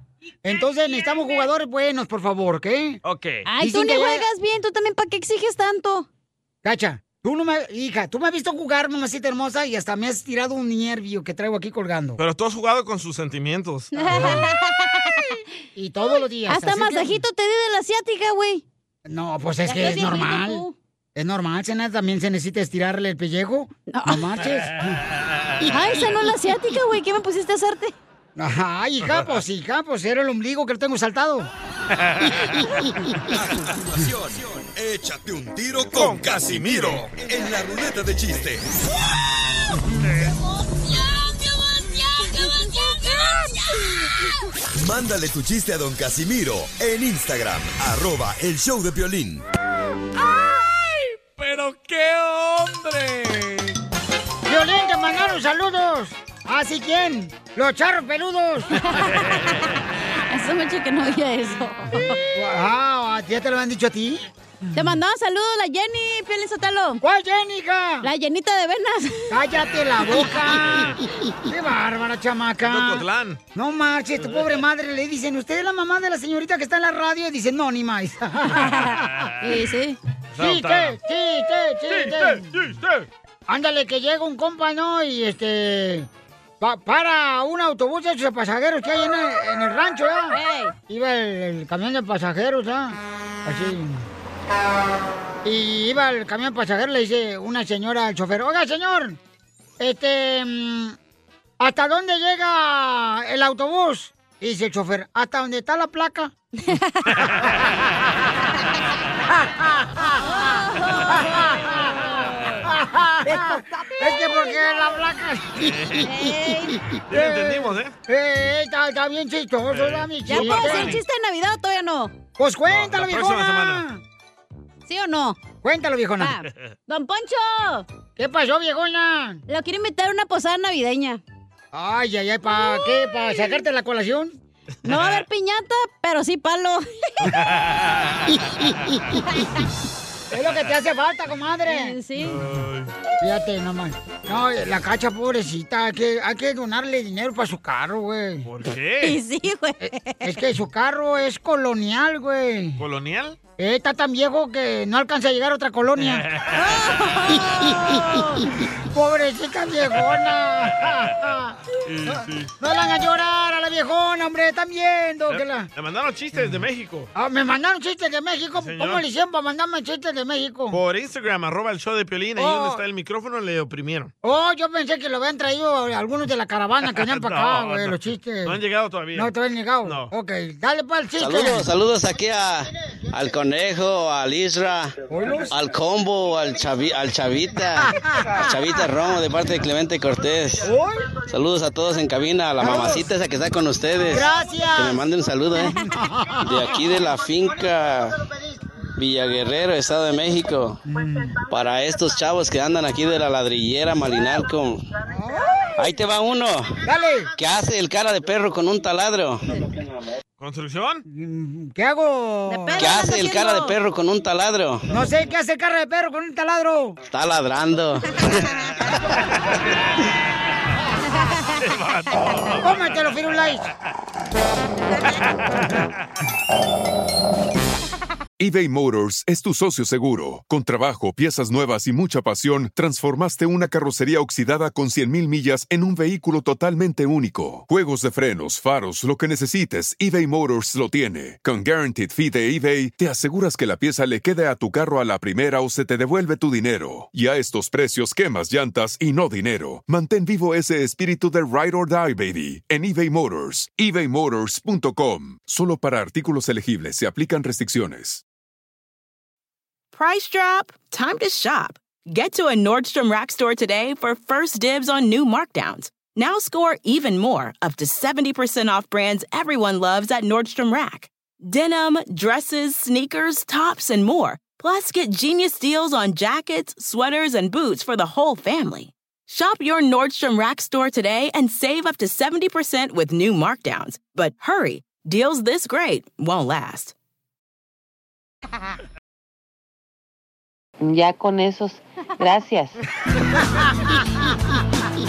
Entonces necesitamos jugadores buenos, por favor, ¿ok? Ok. Ay, Dicen tú ni que ya- juegas bien, tú también, ¿para qué exiges tanto? Cacha, tú no me, hija, tú me has visto jugar, mamacita hermosa, y hasta me has tirado un nervio que traigo aquí colgando. Pero tú has jugado con sus sentimientos. y todos los días. Hasta así que- masajito te di de la asiática, güey. No, pues es Ya que estás es bien viejito normal. tú. Es normal, Sena, también se necesita estirarle el pellejo. No, marches. Ay, esa no es la asiática, güey. ¿Qué me pusiste a hacerte? Ajá, hija, pues, hija, pues era el ombligo que lo tengo saltado. Continuación, échate un tiro con Casimiro en la ruleta de chistes. Mándale tu chiste a don Casimiro en Instagram, arroba el show de violín. ¡Ay! ¡Pero qué hombre! Violín, te mandaron saludos. ¿Así quién? Los charros peludos. Hace mucho que no oía eso. Wow, ¿ya te lo han dicho Ah, a ti? Te mandaba saludos la Jenny, Pielín Sotelo. ¿Cuál Jenny, hija? La llenita de venas. ¡Cállate la boca! ¡Qué bárbara, chamaca! No marches, tu pobre madre le dicen, usted es la mamá de la señorita que está en la radio y dicen, no, ni más. sí, sí. ¡Chiste, chiste, chiste! Ándale, que llega un compa, ¿no? Y este... pa- para un autobús de esos pasajeros que hay en el, en el rancho, ¿eh? Iba el, el camión de pasajeros, ¿ah? Así. Y iba el camión de pasajeros, le dice una señora al chofer, oiga, señor, este... mm, ¿Hasta dónde llega el autobús? Y dice el chofer, ¿hasta dónde está la placa? Es que porque la placa... Ya entendimos, ¿eh? Eh, está, está bien chistoso, da mi ¿Ya puedo hacer chiste de Navidad o todavía no? Pues cuéntalo, No, la próxima viejona. ¿Sí o no? Ah, Cuéntalo, viejona. Don Poncho. ¿Qué pasó, viejona? Lo quiero invitar a una posada navideña. Ay, ay, ay, ¿para qué? ¿Para sacarte la colación? No va a haber piñata, pero sí palo. Es lo que te hace falta, comadre. Sí. Fíjate nomás. No, la cacha, pobrecita, hay que, hay que donarle dinero para su carro, güey. ¿Por qué? Y sí, güey. Es que su carro es colonial, güey. ¿Colonial? Eh, está tan viejo que no alcanza a llegar a otra colonia. Pobrecita viejona. Ah, No la hagan llorar a la viejona, hombre. Están viendo que la... Le mandaron chistes de México. Ah, me mandaron chistes de México. señor. ¿Cómo le hicieron para mandarme chistes de México? Por Instagram, arroba el show de Piolín, ahí Oh. donde está el micrófono, le oprimieron. Oh, yo pensé que lo habían traído algunos de la caravana Ah, que venían para acá, No, güey, no. los chistes. No han llegado todavía. No, te han llegado. No. Ok, dale para el chiste. Saludos, saludos aquí a, al conejo, al Isra, al combo, al, Chavi- al Chavita, al Chavita Romo de parte de Clemente Cortés. Saludos a todos en cabina, a la mamacita esa que está con ustedes. Gracias. Que me manden saludos, ¿eh? De aquí de la finca Villaguerrero, Estado de México. Para estos chavos que andan aquí de la ladrillera Malinalco. Ahí te va uno. Dale. ¿Qué hace el cara de perro con un taladro? ¿Construcción? ¿Qué hago? ¿Qué hace el cara de perro con un taladro? No sé qué hace el carro de perro con un taladro. Está ladrando. Cómetelo, Firulais. eBay Motors es tu socio seguro. Con trabajo, piezas nuevas y mucha pasión, transformaste una carrocería oxidada con 100.000 millas en un vehículo totalmente único. Juegos de frenos, faros, lo que necesites, eBay Motors lo tiene. Con Guaranteed Fee de eBay, te aseguras que la pieza le quede a tu carro a la primera o se te devuelve tu dinero. Y a estos precios, quemas llantas y no dinero. Mantén vivo ese espíritu de Ride or Die, baby, en eBay Motors. ebaymotors.com. Solo para artículos elegibles se aplican restricciones. Price drop? Time to shop. Get to a Nordstrom Rack store today for first dibs on new markdowns. Now score even more, up to 70% off brands everyone loves at Nordstrom Rack. Denim, dresses, sneakers, tops, and more. Plus, get genius deals on jackets, sweaters, and boots for the whole family. Shop your Nordstrom Rack store today and save up to 70% with new markdowns. But hurry, deals this great won't last. Ya con esos. Gracias.